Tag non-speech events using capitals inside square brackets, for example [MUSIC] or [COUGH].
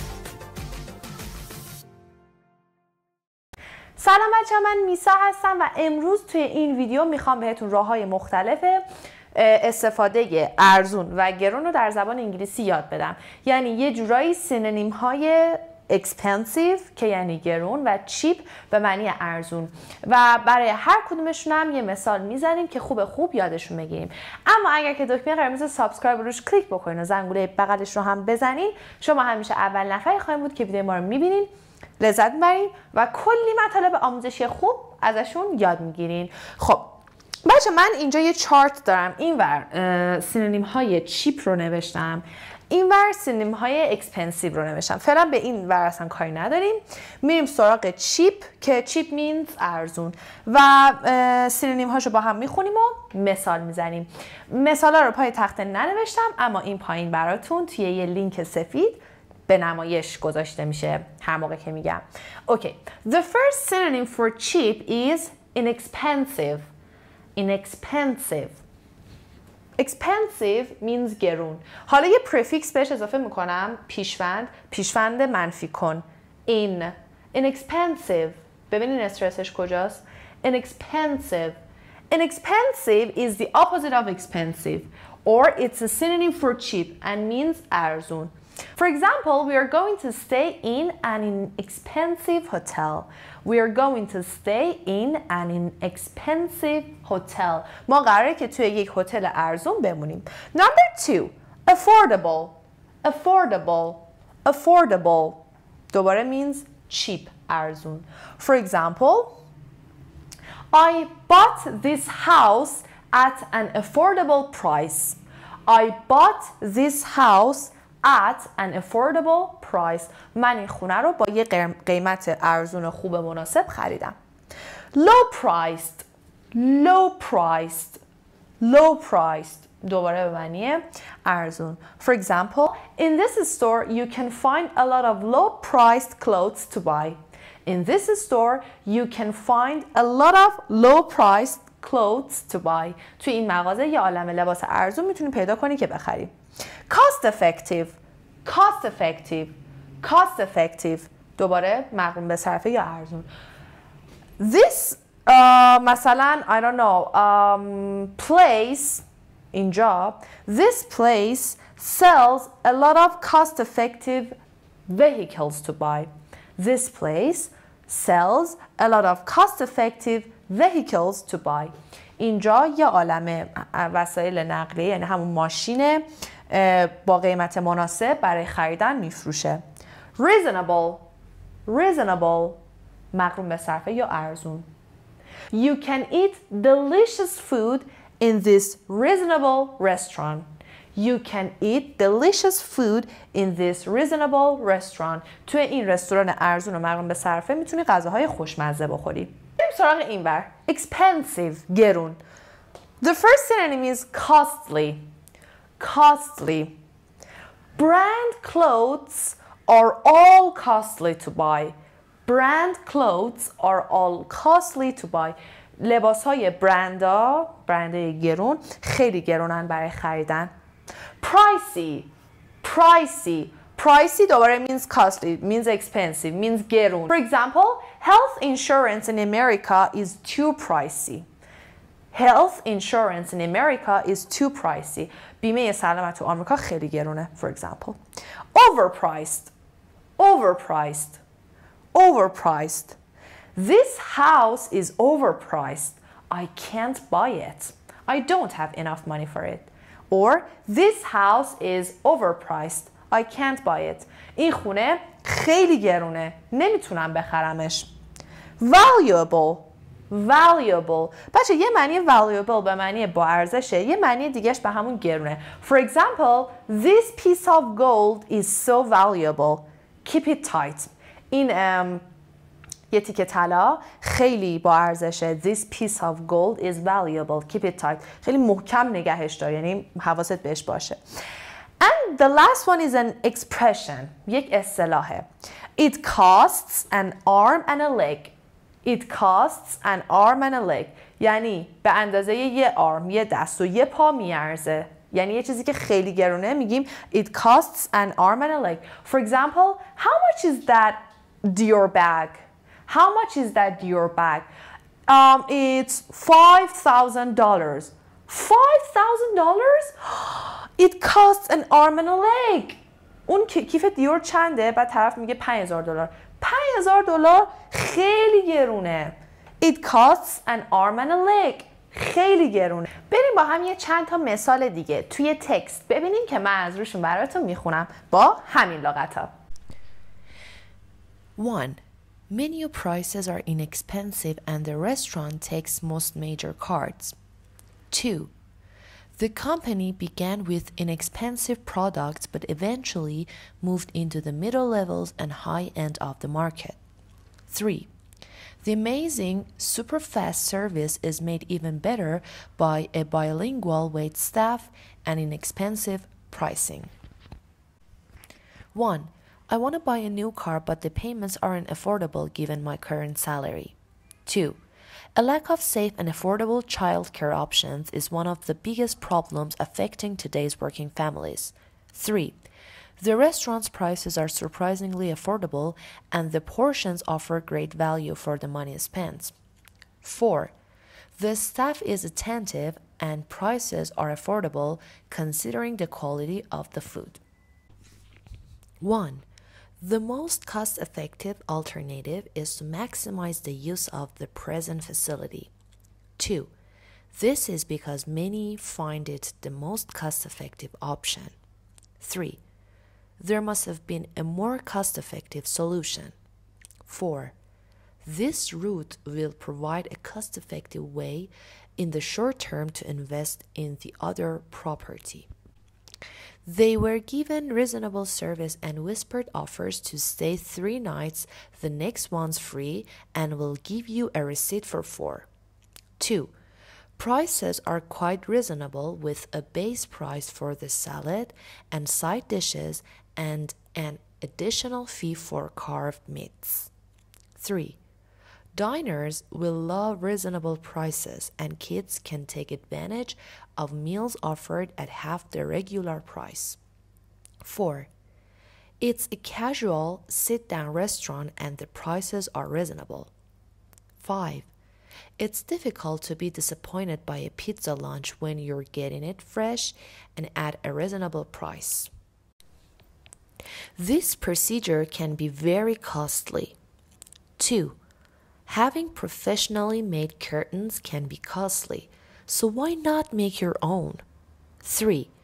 سلام بچه من میسا هستم و امروز توی این ویدیو می‌خوام بهتون راه های مختلف استفاده ارزون و گرون رو در زبان انگلیسی یاد بدم. یعنی یه جورایی سینونیم های expensive که یعنی گرون و چیپ به معنی ارزون. و برای هر کدومشون هم یه مثال می‌زنیم که خوب خوب یادشون بگیریم. اما اگر که دکمه قرمز سابسکرایب روش کلیک بکنین و زنگوله بغلش رو هم بزنین شما همیشه اول نفری خواهیم بود که ویدیو ما رو می‌بینین لذت می‌برین و کلی مطالب آموزشی خوب ازشون یاد می‌گیرین. خب بچه من اینجا یه چارت دارم. این ور سینونیم های چیپ رو نوشتم. این ور سینونیم های اکسپنسیو رو نوشتم. فعلا به این ور اصلا کاری نداریم. میریم سراغ چیپ که چیپ مینز ارزون. و سینونیم هاشو با هم می‌خونیم و مثال می‌زنیم. مثال رو پای تخته ننوشتم اما این پایین براتون توی یه لینک سفید به نمایش گذاشته میشه. هر موقع که میگم. اوکی. The first synonym for cheap is inexpensive. inexpensive. Expensive means گرون حالا یه پرفیکس بهش اضافه میکنم پیشوند پیشوند منفی کن in. Inexpensive. ببینین استرسش کجاست inexpensive. Inexpensive is the opposite of expensive or it's a synonym for cheap and means ارزون for example, we are going to stay in an expensive hotel. We are going to stay in an expensive hotel. ما قراره که توی یک هتل ارزون بمونیم. Number two, affordable. Affordable. Affordable. دوباره means cheap ارزون. For example, I bought this house at an affordable price. I bought this house at an affordable price من این خونه رو با یه قیمت ارزون خوب مناسب خریدم low priced low priced low priced دوباره به معنی ارزون for example in this store you can find a lot of low priced clothes to buy in this store you can find a lot of low priced clothes to buy تو این مغازه یه عالم لباس ارزون می‌تونی پیدا کنی که بخری cost effective cost effective cost effective دوباره مقوم به صرفه یا ارزون. This uh, مثلا I don't know um, place اینجا this place sells a lot of cost effective vehicles to buy. This place sells a lot of cost effective vehicles to buy. اینجا یه عالم وسایل نقلیه یعنی همون ماشینه. با قیمت مناسب برای خریدن میفروشه reasonable reasonable مقرون به صرفه یا ارزون You can eat delicious food in this reasonable restaurant. You can eat delicious food in this reasonable restaurant. تو این رستوران ارزون و مقرون به صرفه می‌تونی غذاهای خوشمزه بخوری. بریم سراغ این بر. Expensive گرون. The first synonym is costly. costly. Brand clothes are all costly to buy. Brand clothes are all costly to buy. لباس های برندا برند گرون خیلی گرونن برای خریدن pricey pricey pricey دوباره means costly means expensive means گرون for example health insurance in America is too pricey health insurance in America is too pricey. بیمه سلامت تو آمریکا خیلی گرونه for example. Overpriced. Overpriced. Overpriced. This house is overpriced. I can't buy it. I don't have enough money for it. Or this house is overpriced. I can't buy it. این خونه خیلی گرونه. نمیتونم بخرمش. Valuable Valuable. بچه یه معنی valuable به معنی با ارزشه. یه معنی دیگهش به همون گرونه. For example, this piece of gold is so valuable. Keep it tight. این یه تیکه طلا خیلی با ارزشه this piece of gold is valuable keep it tight خیلی محکم نگهش دار یعنی حواست بهش باشه and the last one is an expression یک اصطلاحه it costs an arm and a leg It costs an arm and a leg. یعنی به اندازه یه آرم یه دست و یه پا میارزه. یعنی یه چیزی که خیلی گرونه میگیم It costs an arm and a leg. For example, how much is that Dior bag? How much is that Dior bag? Um, it's $5,000 $5,000? [GASPS] It costs an arm and a leg. اون کیف دیور چنده؟ بعد طرف میگه 5000 دلار. 5000 دلار خیلی گرونه It costs an arm and a leg خیلی گرونه بریم با هم یه چند تا مثال دیگه توی تکست ببینیم که من از روشون براتون می‌خونم با همین لغت ها 1. Menu prices are inexpensive and the restaurant takes most major cards. 2. The company began with inexpensive products but eventually moved into the middle levels and high end of the market. 3. The amazing, super fast service is made even better by a bilingual wait staff and inexpensive pricing. 1. I want to buy a new car, but the payments aren't affordable given my current salary. 2. A lack of safe and affordable childcare options is one of the biggest problems affecting today's working families. 3. The restaurant's prices are surprisingly affordable and the portions offer great value for the money spent. 4. The staff is attentive and prices are affordable considering the quality of the food. 1. The most cost effective alternative is to maximize the use of the present facility. 2. This is because many find it the most cost effective option. 3 there must have been a more cost effective solution. 4. This route will provide a cost effective way in the short term to invest in the other property. They were given reasonable service and whispered offers to stay three nights, the next one's free, and will give you a receipt for four. 2. Prices are quite reasonable with a base price for the salad and side dishes and an additional fee for carved meats. 3. Diners will love reasonable prices, and kids can take advantage of meals offered at half the regular price. 4. It's a casual sit down restaurant and the prices are reasonable. 5. It's difficult to be disappointed by a pizza lunch when you're getting it fresh and at a reasonable price. This procedure can be very costly. 2. Having professionally made curtains can be costly, so why not make your own? 3.